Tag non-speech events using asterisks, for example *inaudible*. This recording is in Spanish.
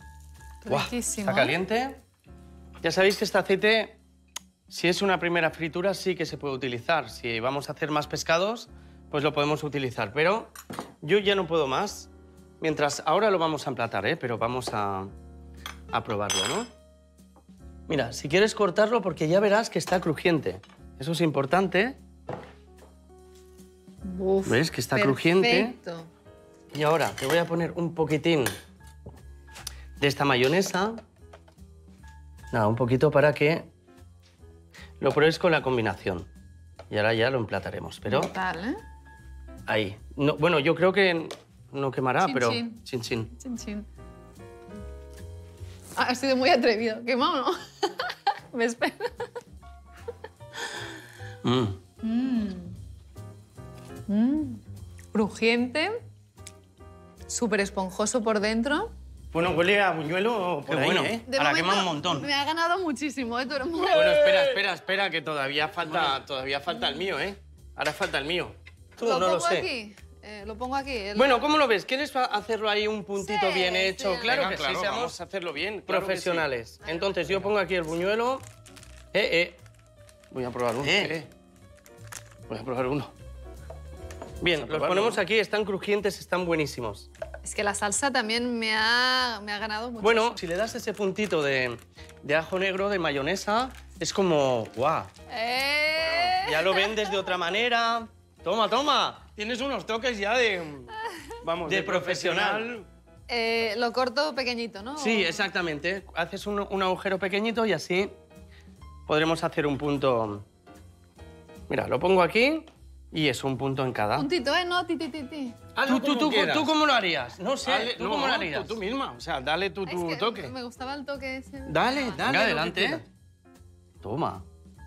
Riquísimo. Está caliente. Ya sabéis que este aceite, si es una primera fritura, sí que se puede utilizar. Si vamos a hacer más pescados, pues lo podemos utilizar. Pero yo ya no puedo más. Mientras ahora lo vamos a emplatar, ¿eh? Pero vamos a, a probarlo, ¿no? Mira, si quieres cortarlo, porque ya verás que está crujiente. Eso es importante. Uf, ¿Ves que está crujiente? perfecto. Y ahora te voy a poner un poquitín de esta mayonesa. Nada, un poquito para que lo pruebes con la combinación. Y ahora ya lo emplataremos. Pero Brutal, ¿eh? ahí. No, bueno, yo creo que no quemará, Chin, pero chin. chin chin. Chin, chin. Ah, ha sido muy atrevido. ¿Quemado no? *laughs* Me espera. Mm. Crujiente, súper esponjoso por dentro. Bueno, huele a buñuelo por Qué ahí, bueno. ¿eh? De Ahora momento, quema un montón. Me ha ganado muchísimo, ¿eh? Tu hermano. Bueno, espera, *laughs* espera, espera, que todavía falta, todavía falta el mío, ¿eh? Ahora falta el mío. Tú, ¿Lo no pongo lo sé. aquí? Eh, lo pongo aquí. el- Bueno, ¿cómo lo ves? ¿Quieres hacerlo ahí un puntito Sí, bien hecho? sí. Claro Venga, que claro, sí, seamos vamos a hacerlo bien. claro que sí. profesionales. Entonces yo pongo aquí el buñuelo. Eh, eh. Voy a probar uno. Eh. ¿eh? Voy a probar uno. Bien, los ponemos aquí, están crujientes, están buenísimos. Es que la salsa también me ha, me ha ganado mucho. Bueno, si le das ese puntito de, de ajo negro, de mayonesa, es como, guau, ¡Eh! ya lo vendes *laughs* de otra manera. Toma, toma. Tienes unos toques ya de... Vamos, De profesional. Eh, lo corto pequeñito, ¿no? Sí, exactamente. Haces un, un agujero pequeñito y así podremos hacer un punto. Mira, lo pongo aquí y es un punto en cada. Puntito, ¿eh? No, ti, ti, ti, ti. ¿Tú, tú, tú, tú cómo lo harías? No sé, Dale- ¿tú no, cómo lo harías? Tú, tú misma, o sea, dale tú Es tu que toque. Me gustaba el toque ese. Dale, dale. Venga, adelante. Toma.